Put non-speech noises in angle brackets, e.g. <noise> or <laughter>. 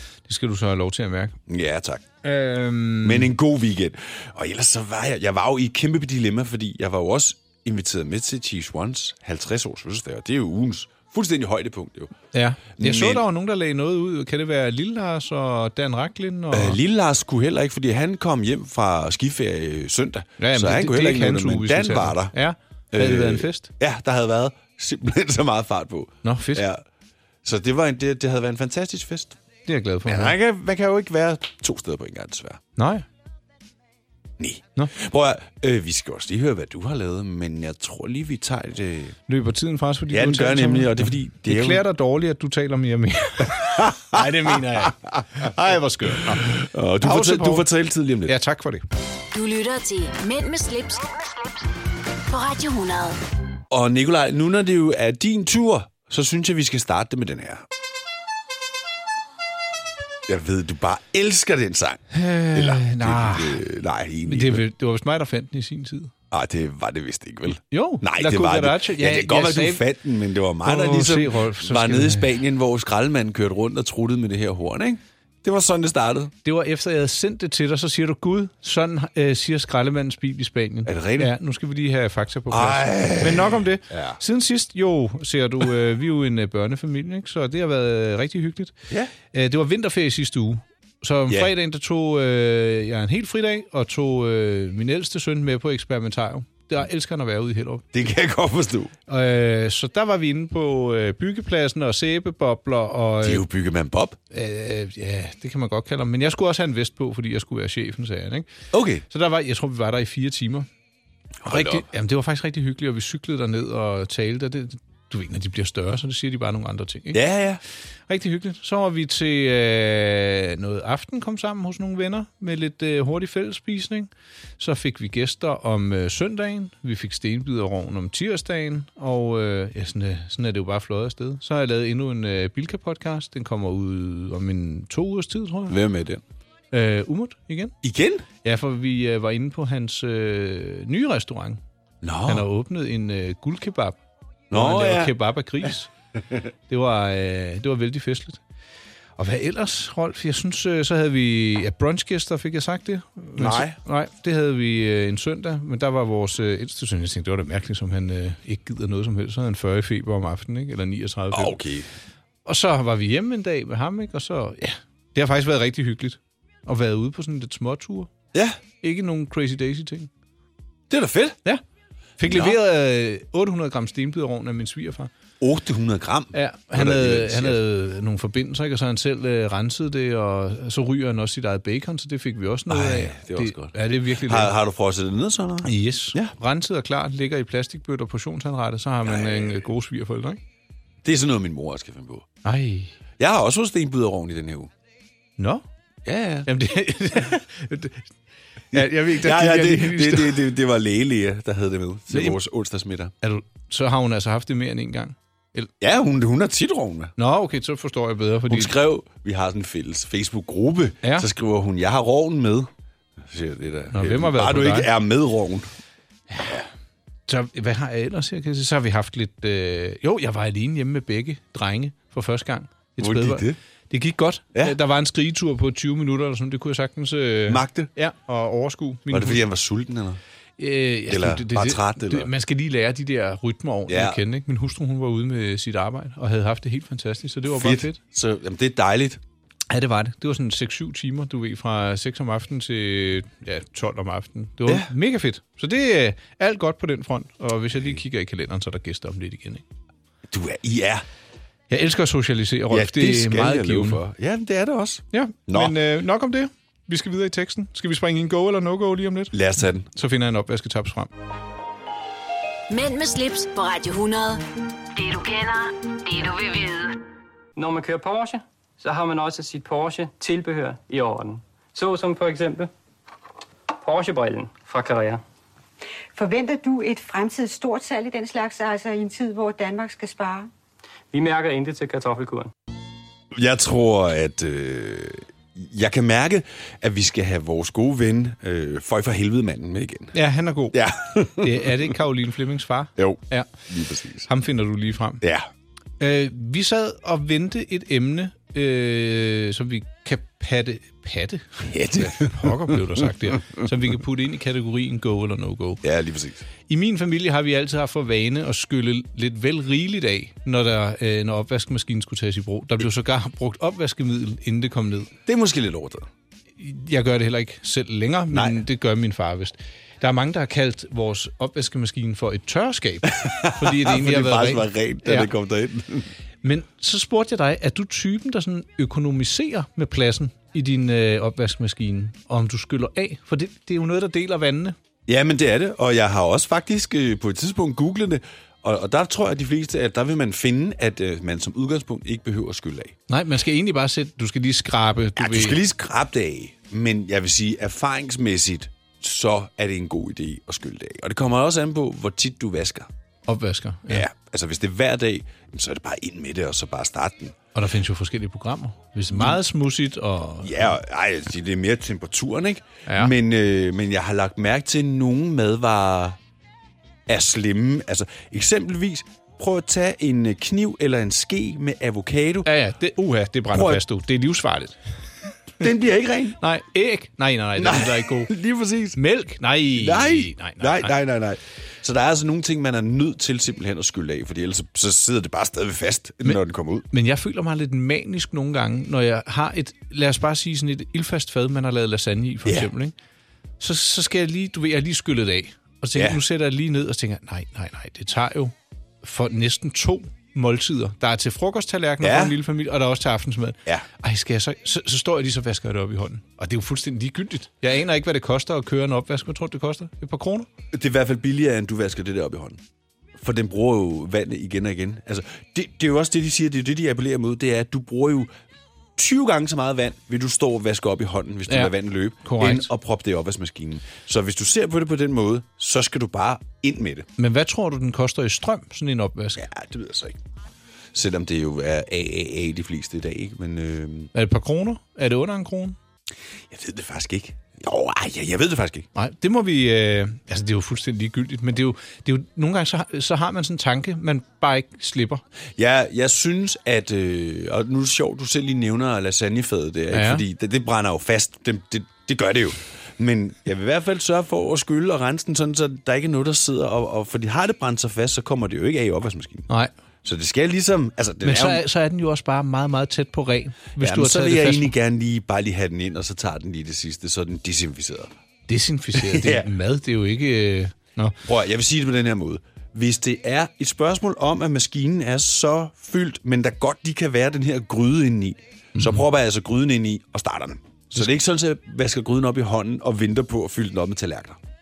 Det skal du så have lov til at mærke. ja, tak. Øhm, Men en god weekend. Og ellers så var jeg, jeg var jo i et kæmpe dilemma, fordi jeg var jo også inviteret med til Cheese Ones 50 års fødselsdag, og det er jo ugens fuldstændig højdepunkt. Jo. ja. Jeg så, Men- der var nogen, der lagde noget ud. Kan det være Lille Lars og Dan Raklin? Og... Øh, Lille Lars kunne heller ikke, fordi han kom hjem fra skiferie øh, søndag, jamen, så han kunne er heller ikke med, hans det, uge, men hvis vi Dan tager var der. den. Ja. Havde det Øh, været en fest? Ja, der havde været simpelthen så meget fart på. Nå, fedt. Ja. Så det, var en, det, det havde været en fantastisk fest. Det er jeg glad for. Men man kan, man kan jo ikke være to steder på en gang, desværre. Nej. Nej. Nå. Prøv at, høre, øh, vi skal også lige høre, hvad du har lavet, men jeg tror lige, vi tager et... Øh... Løber tiden fra os, fordi Ja, du den gør taler så nemlig, meget? og det er fordi, det Det, er jo- det klæder dig dårligt, at du taler mere og mere. <laughs> <laughs> Nej, det mener jeg ikke. Ej, hvor skørt. Nå. Og du, Pause, fortæl, du Poul. fortæller tidligere om lidt. Ja, tak for det. Du lytter til Mænd med slips, på Radio 100. Og Nikolaj, nu når det jo er din tur, så synes jeg, vi skal starte det med den her. Jeg ved, du bare elsker den sang. Øh, Eller, nej. Det, det, nej, egentlig. Men det, er Det, vel- det var vist mig, der fandt den i sin tid. Ej, det var det vist ikke, vel? Jo, Nej, La det var det. Cucaracha. Ja, det kan godt jeg være, sagde- du fandt den, men det var mig, der Åh, ligesom se, Rolf, så var skal nede i vi- Spanien, hvor skraldemanden kørte rundt og truttede med det her horn, ikke? Det var sådan, det startede. Det var efter, jeg havde sendt det til dig, så siger du, Gud, sådan øh, siger skraldemandens bil i Spanien. Er det rigtigt? Ja, nu skal vi lige have fakta på plads. Ej. Men nok om det. Ja. Siden sidst, jo, ser du, øh, vi er jo en øh, børnefamilie, ikke? så det har været øh, rigtig hyggeligt. Ja. Øh, det var vinterferie sidste uge. Så om Ja. yeah. fredagen, der tog øh, jeg en helt fridag, og tog øh, min ældste søn med på eksperimentarium. Der elsker han at være ude i Hellerup. Det kan jeg godt forstå. Øh, så der var vi inde på øh, byggepladsen og sæbebobler. Og, Det er jo byggemand Bob. øh, ja, det kan man godt kalde ham. Men jeg skulle også have en vest på, fordi jeg skulle være chefen, sagde han. Ikke? Okay. Så der var, jeg tror, vi var der i fire timer. Hold rigtig, op. jamen, det var faktisk rigtig hyggeligt, og vi cyklede derned og talte. Og det, du ved, når de bliver større, så siger de bare nogle andre ting. Ikke? Ja, ja. Rigtig hyggeligt. Så var vi til øh, noget aften, kom sammen hos nogle venner med lidt øh, hurtig fællesspisning. Så fik vi gæster om øh, søndagen, vi fik stenbiderovn om tirsdagen, og øh, ja, sådan, øh, sådan er det jo bare fløjet afsted. Så har jeg lavet endnu en øh, Bilka-podcast, den kommer ud om en to ugers tid, tror jeg. Hvem er den? Øh, Umut igen. Igen? Ja, for vi øh, var inde på hans øh, nye restaurant. Nå, Han har åbnet en øh, guldkebab. Nå, Nå, han laver ja. kebab af <laughs> gris. det, var, øh, det var vældig festligt. Og hvad ellers, Rolf? Jeg synes, øh, så havde vi ja, brunchgæster, fik jeg sagt det? Men Nej. Så, nej, det havde vi øh, en søndag, men der var vores øh, ældste søn. Jeg tænkte, det var da mærkeligt, som han øh, ikke gider noget som helst. Så havde han 40 i feber om aftenen, ikke? eller 39 feber. okay. Og så var vi hjemme en dag med ham, ikke? og så, ja, det har faktisk været rigtig hyggeligt. Og været ude på sådan lidt småtur. Ja, Ikke nogen crazy daisy ting. det er da fedt. Ja. Fik Nå. leveret øh, 800 gram stenbiderovn af min svigerfar. 800 gram. Ja, er han da havde, alligevel han sjovt. havde nogle forbindelser, ikke? og så han selv øh, rensede det, og så ryger han også sit eget bacon, så det fik vi også noget Ej, af. det er også godt. Ja, det er virkelig Har, lækkert. har du frosset det ned sådan noget? Yes. Ja. Ja. Renset og klart, ligger i plastikbøtter, portionsanrettet, så har man Ej. Ej. en øh, god svigerforældre, ikke? Det er sådan noget, min mor også kan finde på. Ej. Jeg har også fået stenbiderovn i den her uge. Nå. Ja, ja. Jamen det... det ja, jeg ved ikke, der <laughs> Ja, ja, gik jeg det, lige- det, det, det, det var lægelæge, der havde det med til Men- vores onsdagsmiddag. Er du, så har hun altså haft det mere end en gang. Ja, hun, hun har tit rovn med. Nå, okay, så forstår jeg bedre, fordi... Hun skrev, vi har sådan en fælles Facebook-gruppe, ja. Ja. så skriver hun, jeg har roven med. Så siger jeg, det der. Nå, hvem har været Bare på du dig? ikke er med roven. Så hvad har jeg ellers her? Kan jeg sige? Så har vi haft lidt... Øh... Jo, jeg var alene hjemme med begge drenge for første gang. Et Hvordan gik spædbarn. det? Det gik godt. Ja. Ja. Der var en skrigetur på 20 minutter, eller sådan. det kunne jeg sagtens... Øh... Magte. Ja, og overskue. Min Var det, fordi han var sulten eller Øh, jeg Eller tror, var træt, eller? Det, man skal lige lære de der rytmer ordentligt Ja. ja. at kende. Ikke? Min hustru hun var ude med sit arbejde, og havde haft det helt fantastisk, så det var bare fedt. Så, jamen, det er dejligt. Ja, det var det. Det var sådan 6-7 timer, du ved, fra 6 om aftenen til ja, 12 om aftenen. Det var Ja. ja. mega fedt. Så det er alt godt på den front. Og hvis jeg lige kigger i kalenderen, så er der gæster om lidt igen. Ikke? Du er, I er. Jeg elsker at socialisere, Rolf. det er meget givende. for. Ja, det er det også. Ja, Nå. Nå. men øh, nok om det. Vi skal videre i teksten. Skal vi springe en go eller no-go lige om lidt? Lad os tage den. Så finder jeg en opvasketaps frem. Mænd med slips på Radio 100. Det du kender, det du vil vide. Når man kører Porsche, så har man også sit Porsche-tilbehør i orden. Så som for eksempel Porsche-brillen fra Carrera. Forventer du et fremtidigt stort salg i den slags, altså i en tid, hvor Danmark skal spare? Vi mærker intet til kartoffelkuren. Jeg tror, at øh, jeg kan mærke, at vi skal have vores gode ven, øh, Føj for helvede manden, med igen. Ja, han er god. Ja, <laughs> Det, er det ikke Karoline Flemmings far? jo, Ja. lige præcis. Ham finder du lige frem. Ja, Øh, vi sad og vendte et emne, øh, som vi kan patte... Patte? Patte. Pokker blev der sagt der. Som vi kan putte ind i kategorien go eller no-go. ja lige præcis. I min familie har vi altid haft for vane at skylle lidt vel rigeligt af, når, der, øh, når opvaskemaskinen skulle tages i brug. Der blev sågar <laughs> brugt opvaskemiddel, inden det kom ned. Det er måske lidt overdrevet. Jeg gør det heller ikke selv længere, men Nej. det gør min far vist. Der er mange, der har kaldt vores opvaskemaskine for et tørskab, <laughs> fordi det egentlig har det været faktisk rent. var rent, da ja. det kom derind. Men så spurgte jeg dig, er du typen, der sådan økonomiserer med pladsen i din øh, opvaskemaskine, og om du skyller af? For det, det er jo noget, der deler vandene. Ja, men det er det, og jeg har også faktisk øh, på et tidspunkt googlet det, og, og der tror jeg, at de fleste, at der vil man finde, at øh, man som udgangspunkt ikke behøver at skylde af. Nej, man skal egentlig bare sætte, du skal lige skrabe. Du, Ja, du skal lige skrabe det af, men jeg vil sige, erfaringsmæssigt, så er det en god idé at skylde det af. Og det kommer også an på, hvor tit du vasker. opvasker. Ja. ja. Altså, hvis det er hver dag, jamen, så er det bare ind med det, og så bare starte den. Og der findes jo forskellige programmer. Hvis det er meget smudsigt og... Ja, og- ej, jeg vil sige, det er mere temperaturen, ikke? Ja. Men, øh, men jeg har lagt mærke til, at nogle madvarer er slemme. Altså, eksempelvis, prøv at tage en øh, kniv eller en ske med avocado. Ja, ja, det, uha, det brænder Prøv at- fast, du. Det er livsfarligt. Den bliver ikke ren. Nej, æg? Nej, nej, nej, nej. det <laughs> er ikke god. Lige præcis. Mælk? Nej. Nej. nej, nej. nej, nej, nej, nej. Så der er altså nogle ting, man er nødt til simpelthen at skylde af, fordi ellers så- så sidder det bare stadigvæk fast, men, når den kommer ud. Men jeg føler mig lidt manisk nogle gange, når jeg har et, lad os bare sige sådan et ildfast fad, man har lavet lasagne i, for Ja. eksempel. Ikke? Så, så skal jeg lige, du ved, jeg har lige skyllet det af. Og tænker, Ja. nu sætter jeg lige ned og tænker, nej, nej, nej, det tager jo for næsten to måltider. Der er til frokosttallerkener Ja. ja. for en lille familie, og der er også til aftensmad. Ja. Ej, skal jeg så, så, så står jeg lige så vasker jeg det op i hånden. Og det er jo fuldstændig ligegyldigt. Jeg aner ikke, hvad det koster at køre en opvask. Hvad tror du, det koster? Et par kroner? Det er i hvert fald billigere, end du vasker det der op i hånden. For den bruger jo vandet igen og igen. Altså, det, det er jo også det, de siger, det er det, de appellerer mod, det er, at du bruger jo 20 gange så meget vand, vil du stå og vaske op i hånden, hvis du ja. Ja. lader vandet løbe, Korrekt. end at proppe det i opvaskemaskinen. Så hvis du ser på det på den måde, så skal du bare ind med det. Men hvad tror du, den koster i strøm, sådan en opvask? Ja. Ja, det ved jeg så ikke. Selvom det jo er AAA de fleste i dag, ikke? Men øh, Er det et par kroner? Er det under en krone? jeg ved det faktisk ikke. Jo, ej, jeg, jeg ved det faktisk ikke. Nej, det må vi... Øh, altså, det er jo fuldstændig ligegyldigt, men det er jo... Det er jo nogle gange, så, har- så har man sådan en tanke, man bare ikke slipper. Jeg, jeg synes, at... Øh, og nu er det sjovt, du selv lige nævner lasagnefadet der, ikke? Ja. fordi det, det brænder jo fast. Det, det, det gør det jo. Men jeg vil i hvert fald sørge for at skylle og rense den, sådan, så der ikke er noget, der sidder. Og, og fordi har det brændt sig fast, så kommer det jo ikke af i opvaskemaskinen. Nej. Så det skal ligesom... Altså, den Men er så jo- er, så er den jo også bare meget, meget tæt på ren, hvis Jamen, du har så taget vil det jeg fast. egentlig gerne lige bare lige have den ind, og så tager den lige det sidste, så er den desinficeret. Desinficeret. Det er <laughs> Ja. mad, det er jo ikke... Øh, nå. Prøv at, jeg vil sige det på den her måde. Hvis det er et spørgsmål om, at maskinen er så fyldt, men der godt lige kan være den her gryde indeni, mm. Mhm. så propper jeg altså gryden ind i og starter den. Så det er ikke sådan, at jeg vasker gryden op i hånden og venter på at fylde den op med tallerkener.